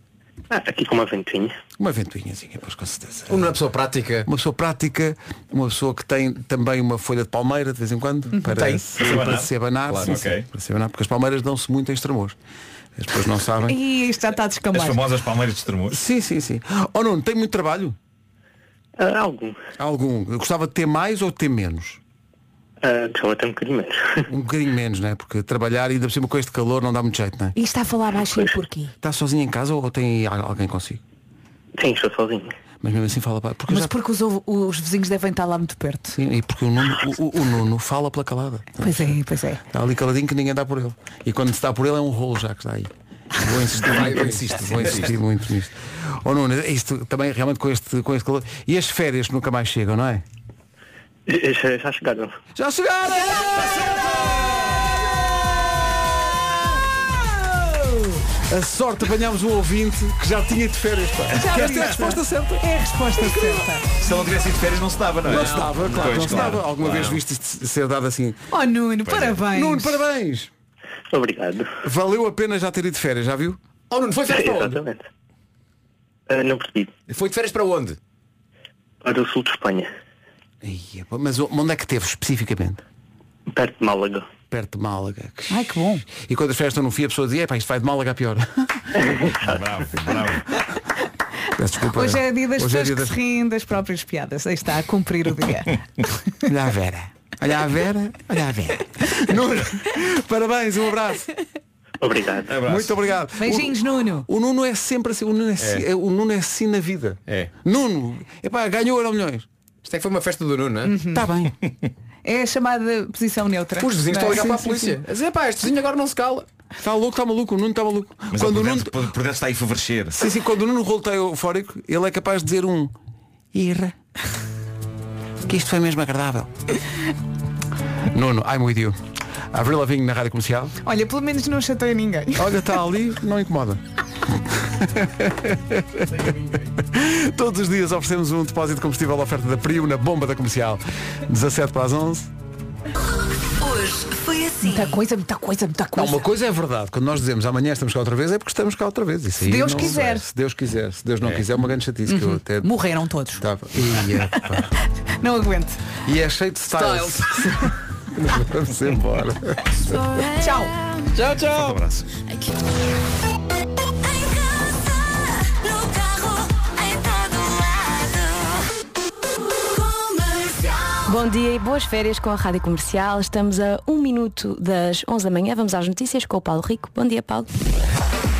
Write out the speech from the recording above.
Ah, aqui com uma ventinha. Uma ventoinhazinha, pois com certeza. é Uma pessoa prática. Uma pessoa prática, uma pessoa que tem também uma folha de palmeira de vez em quando para, Uhum. Tem. se, Para para abanar. se abanar, Claro, sim, sim, ok. para se abanar, porque as palmeiras dão-se muito em extremos. As pessoas não sabem. E isto já está a descambar. palmeiras de extremos. Sim, sim, sim. Oh Nuno, tem muito trabalho? algum. Algum. Eu gostava de ter mais ou de ter menos? Ah, gostava de ter um bocadinho menos. Um bocadinho menos, né? Porque trabalhar e ainda por cima com este calor não dá muito jeito, né? E está a falar baixinho porquê? Está sozinho em casa ou tem al- alguém consigo? Sim, estou sozinho. Mas mesmo assim fala para. Porque eu Mas já- porque os, os vizinhos devem estar lá muito perto. Sim, e porque o Nuno, o- o- o Nuno fala pela calada. Pois é, pois é. Está ali caladinho que ninguém dá por ele. E quando se dá por ele é um rolo já que está aí. Vou insistir, Vai, muito, vai, insisto, insiste. vou insistir muito nisto. Oh Nuno, isto também realmente com este, com este calor. E as férias que nunca mais chegam, não é? Já, já chegaram. Já chegaram! A sorte apanhámos um ouvinte que já tinha de férias. Pá. Já Que Esta é tinha. a resposta certa. É a resposta certa. Se ele não tivesse ido de férias não se dava, não é? Não se dava, claro, Pois, não se dava. Alguma vez viste isto ser dado assim? Oh Nuno, Pois é. parabéns. Nuno, parabéns. Obrigado. Valeu a pena já ter ido de férias, já viu? Oh Nuno, foi de férias para onde? Exatamente. Ah, não percebi. Foi de férias para onde? Para o sul de Espanha. Ia, pá, Mas onde é que teve especificamente? Perto de Málaga. Perto de Málaga. Ai, que bom. E quando as férias estão no fim, a pessoa diz, epá, isto vai de Málaga a pior. bravo, bravo. Peço desculpa. Hoje é dia das Hoje é pessoas dia que se riem das próprias piadas. Aí está, a cumprir o dia. Olha a Vera. Olha a Vera. Olha a Vera. Nuno, parabéns, um abraço. Obrigado. Muito obrigado. Beijinhos, Nuno. O Nuno é sempre assim, o Nuno é, assim- é- o Nuno é assim na vida. É. Nuno, epá, ganhou euro milhões. Isto é que foi uma festa do Nuno, não é? Uhum. Está bem. É a chamada posição neutra. Os vizinhos estão a ligar Sim, para a sim, polícia. sim. A dizer, pá, este vizinho agora não se cala. Está Tá louco, está maluco, o Nuno está maluco. Mas Quando ele o por Nuno- dentro, por dentro está a enfurecer. Sim, sim, quando o Nuno Rolo está eufórico, ele é capaz de dizer um irra. Que isto foi mesmo agradável. Nuno, I'm with you. Avril Lavigne na Rádio Comercial. Olha, pelo menos não chateia ninguém. Olha, está ali, não incomoda. Todos os dias oferecemos um depósito de combustível à oferta da Prio na bomba da comercial. 17 para as 11. Hoje foi assim. Muita coisa, muita coisa, muita Não, coisa. uma coisa é verdade, quando nós dizemos amanhã estamos cá outra vez, é porque estamos cá outra vez. Isso aí Deus não- quiser. Se Deus quiser, se Deus não É. quiser, é uma grande chatice que eu Uhum. até. Morreram todos. Tá. Ia, pá. Não aguento. E é cheio de styles. Vamos embora. Tchau. Tchau, tchau. Um abraço. Bom dia e boas férias com a Rádio Comercial. Estamos a um minuto das 11 da manhã. Vamos às notícias com o Paulo Rico. Bom dia, Paulo.